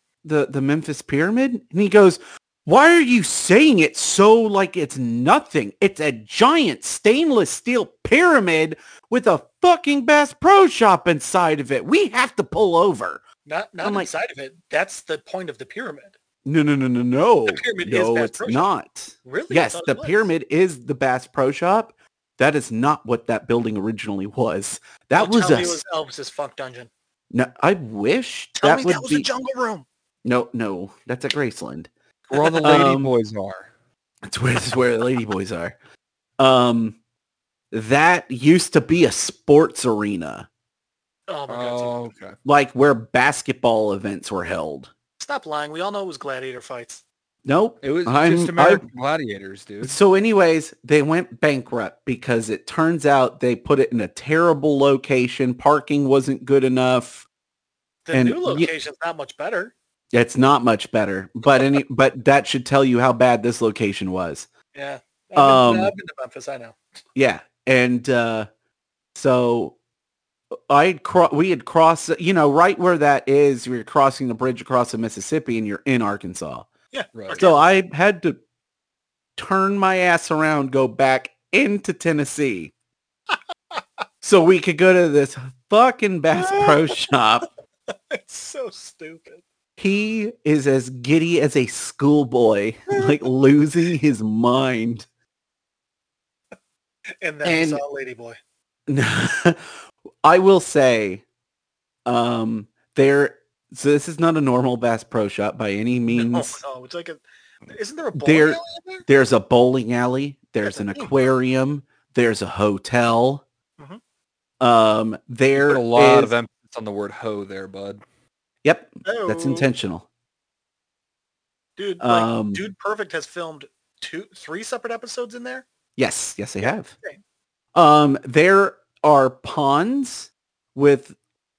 the, the Memphis pyramid? And he goes, why are you saying it so like it's nothing? It's a giant stainless steel pyramid with a fucking Bass Pro Shop inside of it. We have to pull over. Not not I'm like- inside of it. That's the point of the pyramid. No, no, no, no, no. The pyramid is no, Bass it's Pro Shop. not. Really? I Yes, thought it the was. pyramid is the Bass Pro Shop. That is not what that building originally was. That Don't was tell a. me it was Elvis's funk dungeon. no, I wish Tell that me would that was be a jungle room. no, no. That's at Graceland. Where all the lady Um, boys are. That's where that's where the lady boys are. Um, that used to be a sports arena, Oh my god. Oh, okay. like where basketball events were held. Stop lying. We all know it was gladiator fights. Nope. It was I'm- just American Gladiators, dude. So anyways, they went bankrupt because it turns out they put it in a terrible location. Parking wasn't good enough. The And new ye- location's not much better. It's not much better, but any but that should tell you how bad this location was. Yeah. I've been, Um, I've been to Memphis. I know. Yeah, and uh, so I had cro- we had crossed, you know, right where that is. You're crossing the bridge across the Mississippi, and you're in Arkansas. Yeah. Right. okay. So I had to turn my ass around, go back into Tennessee, so we could go to this fucking Bass Pro Shop. It's so stupid. He is as giddy as a schoolboy, like losing his mind. And then And- we saw Lady Boy. I will say, um, there. So this is not a normal Bass Pro Shop by any means. No, Oh, no, it's like a. Isn't there a bowling There- alley in there? There's a bowling alley. There's That's an a theme park. aquarium. There's a hotel. Mhm. Um, there Put a lot is- of emphasis on the word hoe there, bud. Yep, that's No. intentional. Dude, like, Um, Dude Perfect has filmed two, three separate episodes in there. Yes, yes, they have. okay. Um, there are ponds with